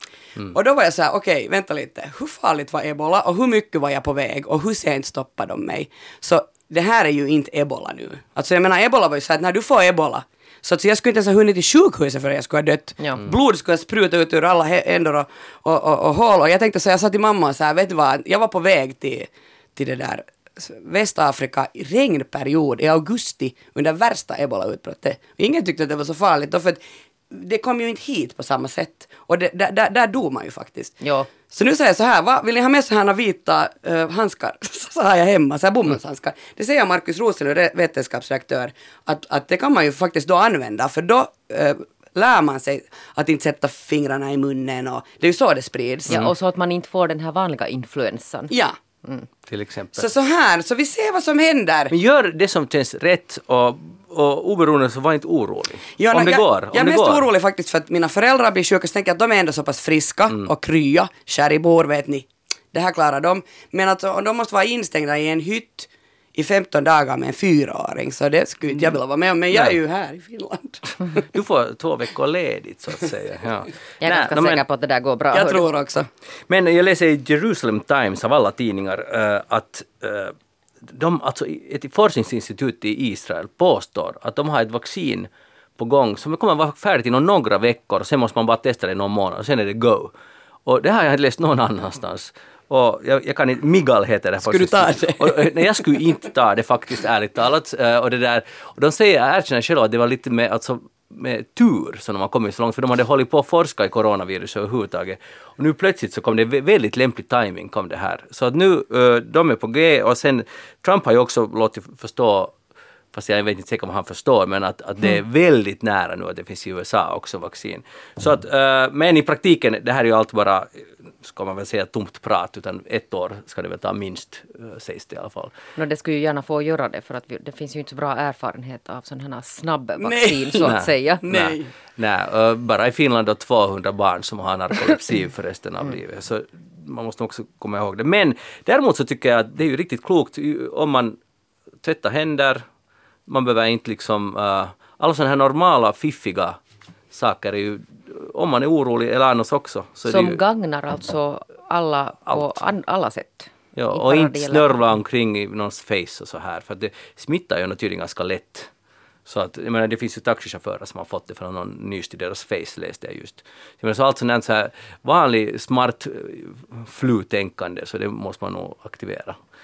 Och då var jag så här, okej, vänta lite, hur farligt var ebola och hur mycket var jag på väg och hur sent stoppade de mig? Så det här är ju inte ebola nu. Alltså jag menar, ebola var ju så att när du får ebola så att jag skulle inte ens ha hunnit till sjukhuset förrän jag skulle ha dött. Ja. Blod skulle ha sprutat ut ur alla hä- händer och, och, och, och hål. Och jag tänkte så, jag sa till mamma så här, vet du vad, jag var på väg till, till det där Västafrika i regnperiod i augusti under värsta ebola-utbrottet. Ingen tyckte att det var så farligt då för att det kom ju inte hit på samma sätt. Och det, där, där, där dog man ju faktiskt. Ja. Så nu säger jag så här, va, vill ni ha med så här vita uh, handskar? så har jag hemma, så här bomullshandskar. Det säger Markus Rosenlund, re- vetenskapsredaktör, att, att det kan man ju faktiskt då använda, för då eh, lär man sig att inte sätta fingrarna i munnen och det är ju så det sprids. Ja, och så att man inte får den här vanliga influensan. Ja. Till exempel. Så så här, så vi ser vad som händer. Men gör det som känns rätt och, och oberoende så var inte orolig. Ja, om det jag, går. Om jag är mest går. orolig faktiskt för att mina föräldrar blir sjuka, så tänker jag att de är ändå så pass friska Mm. och krya, käribor vet ni. Det här klarar de. Men att de måste vara instängda i en hytt i 15 dagar med en fyraåring så det skulle inte jag vilja vara med om. Men jag är ju här i Finland. Du får två veckor ledigt så att säga. Ja. Jag är ganska no, säker på att det där går bra. Jag hördu. tror också. Men jag läser i Jerusalem Times av alla tidningar eh, att eh, de, alltså ett forskningsinstitut i Israel påstår att de har ett vaccin på gång som kommer att vara färdigt inom några veckor. Sen måste man bara testa det i någon månad och sen är det go. Och det har jag inte läst någon annanstans. Och jag, jag kan inte, Migal heter det Skulle du ta det? Och, nej, jag skulle inte ta det faktiskt, ärligt talat. Eh, Och, det där, och de säger, erkänner själva att det var lite med, alltså, med tur som de har kommit så långt, för de hade hållit på att forska i coronavirus överhuvudtaget. Och nu plötsligt så kom det vä- väldigt lämplig timing kom det här. Så att nu, eh, de är på G och sen, Trump har ju också låtit förstå Fast jag vet inte säkert om han förstår, men att, att det är väldigt nära nu att det finns i USA också vaccin. Så att, eh, men i praktiken, det här är ju allt bara, ska man väl säga, tomt prat, utan ett år ska det väl ta minst, eh, sägs det i alla fall. No, det skulle ju gärna få göra det för att vi, det finns ju inte så bra erfarenhet av sådana här snabbvaccin så Nej. att säga. Nej. Nej, eh, bara i Finland då 200 barn som har narkolepsi för resten av livet. Så man måste också komma ihåg det. Men däremot så tycker jag att det är ju riktigt klokt om man tvättar händer, man behöver inte liksom, eh, alla sådana här normala fiffiga saker är ju, om man är orolig eller annars också. Så är Som ju, gagnar alltså alla på Allt. an, alla sätt. ja, och inte snörvla omkring i någons face och så här, för att det smittar ju naturligtvis ganska lätt. Så att, jag menar, det finns ju taxichaufförer som har fått det från någon nys till deras face, läste jag just. Jag menar, så allt sånt så här vanlig smart eh, flutänkande, så det måste man nog aktivera.